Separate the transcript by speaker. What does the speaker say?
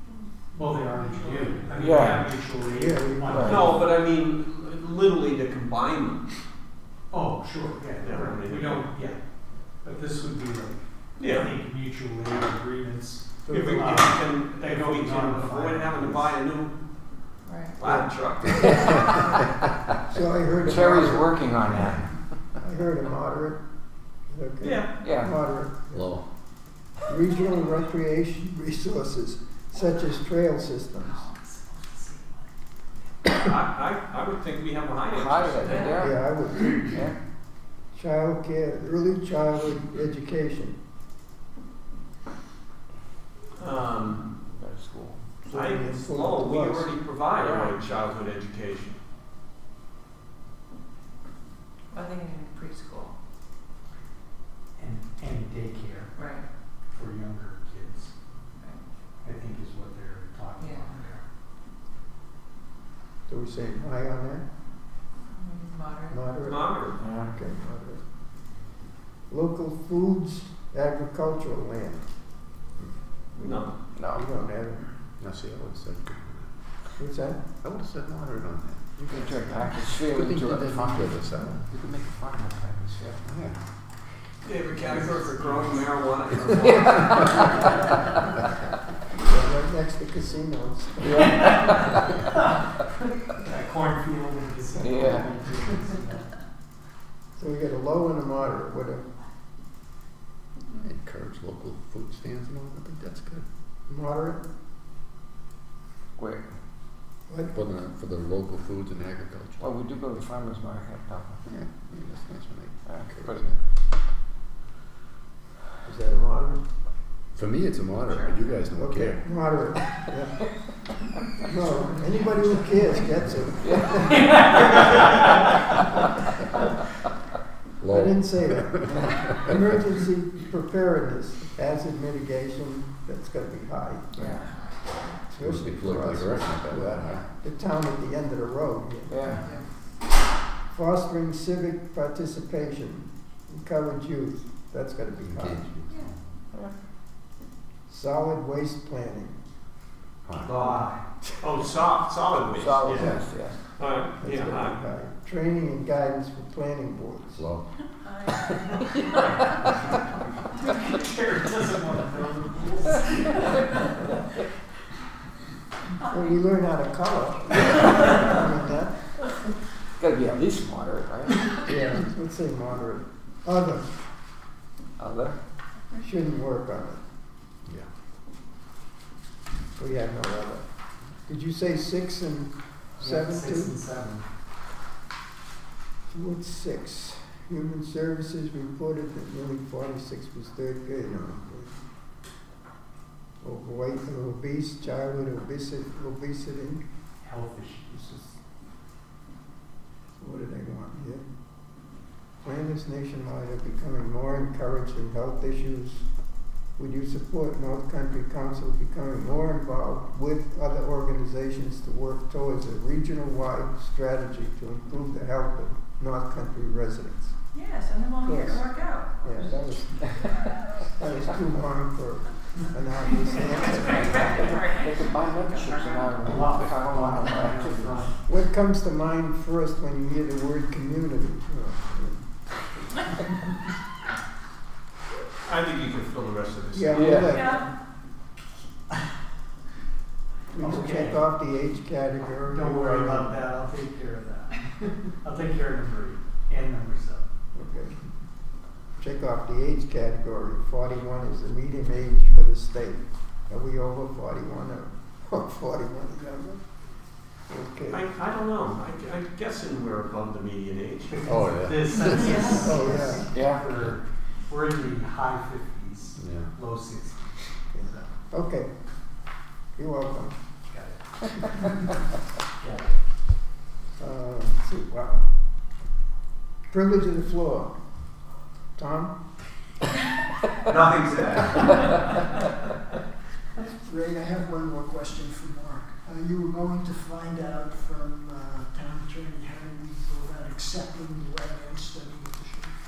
Speaker 1: Well, they are mutual aid. I mean, we
Speaker 2: Yeah.
Speaker 1: have mutual aid.
Speaker 2: Yeah, we-
Speaker 1: One-
Speaker 2: right.
Speaker 3: No, but I mean, literally to combine them.
Speaker 1: Oh, sure, yeah,
Speaker 3: Yeah,
Speaker 1: right.
Speaker 3: right.
Speaker 1: we don't, yeah. But this would be like, I think mutual aid agreements.
Speaker 3: If we, if we
Speaker 1: Uh,
Speaker 3: can,
Speaker 1: they
Speaker 3: if
Speaker 1: go
Speaker 3: we can
Speaker 1: beyond the
Speaker 3: avoid
Speaker 1: fire.
Speaker 3: having to buy a new
Speaker 4: Right.
Speaker 3: ladder truck.
Speaker 2: So I heard. a
Speaker 5: Terry's
Speaker 2: moderate-
Speaker 5: working on that.
Speaker 2: I heard a moderate. Is that okay?
Speaker 3: Yeah,
Speaker 5: Yeah.
Speaker 2: Moderate.
Speaker 6: Low.
Speaker 2: Regional recreation resources such as trail systems.
Speaker 3: I, I, I would think we have a high
Speaker 5: High
Speaker 3: interest in
Speaker 5: end,
Speaker 3: that.
Speaker 5: yeah.
Speaker 2: Yeah, I would.
Speaker 5: yeah.
Speaker 2: Childcare, early childhood education.
Speaker 3: Um,
Speaker 5: Go to school.
Speaker 2: So
Speaker 3: I,
Speaker 2: we can
Speaker 3: it's
Speaker 2: pull
Speaker 3: low,
Speaker 2: up
Speaker 3: we
Speaker 2: the bus.
Speaker 3: already provide
Speaker 5: Yeah.
Speaker 3: early childhood education.
Speaker 4: I think in preschool,
Speaker 1: And, and daycare
Speaker 4: right,
Speaker 1: for younger kids,
Speaker 4: right,
Speaker 1: I think is what they're talking about
Speaker 4: Yeah.
Speaker 1: there.
Speaker 2: Do we say high on
Speaker 4: Mm,
Speaker 2: that?
Speaker 4: moderate,
Speaker 2: Moderate?
Speaker 3: Moderate.
Speaker 5: Yeah.
Speaker 2: Okay, moderate. Local foods, agricultural land.
Speaker 3: No.
Speaker 2: We
Speaker 5: No.
Speaker 2: don't have, it.
Speaker 6: Now, see, I would have said,
Speaker 2: what's that?
Speaker 6: I would have said moderate on that.
Speaker 5: You can turn package field
Speaker 6: Good thing
Speaker 5: into
Speaker 6: you
Speaker 5: a
Speaker 6: didn't
Speaker 5: farm.
Speaker 6: do this, huh?
Speaker 5: You can make a farm out of package field.
Speaker 6: Yeah.
Speaker 3: Favorite category for growing marijuana?
Speaker 2: Yeah, right next to casinos.
Speaker 1: That cornfield and this.
Speaker 5: Yeah.
Speaker 2: So we get a low and a moderate, what a
Speaker 6: Encourage local food stands and all, I think that's good.
Speaker 2: moderate,
Speaker 5: Wait,
Speaker 2: what?
Speaker 6: For the, for the local foods and agriculture.
Speaker 5: well, we do go to farmer's market, though.
Speaker 6: Yeah, yeah, that's nice when
Speaker 5: Yeah,
Speaker 6: they
Speaker 5: but
Speaker 6: encourage that.
Speaker 2: Is that a moderate?
Speaker 6: For me, it's a moderate, but you guys don't
Speaker 2: Okay,
Speaker 6: care.
Speaker 2: moderate, yeah. No, anybody who cares gets it. I
Speaker 6: Low.
Speaker 2: didn't say that. Emergency preparedness, hazard mitigation, that's gotta be high,
Speaker 5: yeah,
Speaker 2: especially
Speaker 6: Look
Speaker 2: for
Speaker 6: like
Speaker 2: us.
Speaker 6: we're not that bad, huh?
Speaker 2: The town at the end of the road. here.
Speaker 5: yeah.
Speaker 4: yeah,
Speaker 2: Fostering civic participation, encourage youth, that's gotta be high.
Speaker 6: Engagement.
Speaker 4: yeah.
Speaker 2: Solid waste planning,
Speaker 6: High.
Speaker 3: Law. Oh, soft, solid waste,
Speaker 5: Solid
Speaker 3: yeah.
Speaker 5: waste, yes.
Speaker 3: Alright,
Speaker 2: that's gotta
Speaker 3: yeah,
Speaker 2: be
Speaker 3: alright.
Speaker 2: high. Training and guidance for planning boards.
Speaker 6: Low.
Speaker 1: Terry doesn't want to build the rules.
Speaker 2: Well, you learn how to color. I mean, that-
Speaker 5: Gotta be at least moderate, right?
Speaker 2: Yeah, let's say moderate. Other,
Speaker 5: Other?
Speaker 2: shouldn't work on it.
Speaker 6: Yeah.
Speaker 2: We have no other. Did you say six and
Speaker 1: Yeah,
Speaker 2: seven
Speaker 1: Six
Speaker 2: too?
Speaker 1: and seven.
Speaker 2: What's six? Human services reported that nearly forty-six was third grade. Overweight and obese, childhood obesity, obesity.
Speaker 1: Health issues.
Speaker 2: What did I want here? Planners nationwide are becoming more encouraged in health issues. Would you support North Country Council becoming more involved with other organizations to work towards a regional-wide strategy to improve the health of North Country residents?
Speaker 4: Yeah, send them all here to
Speaker 2: Yes.
Speaker 4: work out.
Speaker 2: Yeah, that was, that was too long for an obvious answer.
Speaker 5: They could buy memberships and I would
Speaker 1: Lot.
Speaker 5: if I don't want to buy
Speaker 1: Lot.
Speaker 5: activities.
Speaker 2: What comes to mind first when you hear the word community?
Speaker 3: I think you can fill the rest of this.
Speaker 2: Yeah,
Speaker 5: Yeah.
Speaker 2: we'll let-
Speaker 4: Yeah,
Speaker 2: Please
Speaker 1: Okay.
Speaker 2: check off the age category.
Speaker 1: Don't worry about that, I'll take care of that. I'll take care of number eight and number seven.
Speaker 2: Okay. Check off the age category. Forty-one is the median age for the state. Are we over forty-one or- or forty-one is over?
Speaker 3: I,
Speaker 2: Okay.
Speaker 3: I don't know, I, I'm guessing we're above the median age.
Speaker 6: Oh, yeah.
Speaker 1: The census
Speaker 2: Oh, yeah.
Speaker 5: Yeah,
Speaker 1: for, we're in the high fifties,
Speaker 6: Yeah.
Speaker 1: low sixties.
Speaker 2: Okay. You're welcome.
Speaker 1: Got it. Got it.
Speaker 2: Uh, let's see, wow. Privilege of the floor. Tom?
Speaker 3: Nothing said.
Speaker 7: Ray, I have one more question for Mark. Uh, you were going to find out from uh, town attorney how we go about accepting the wetland study.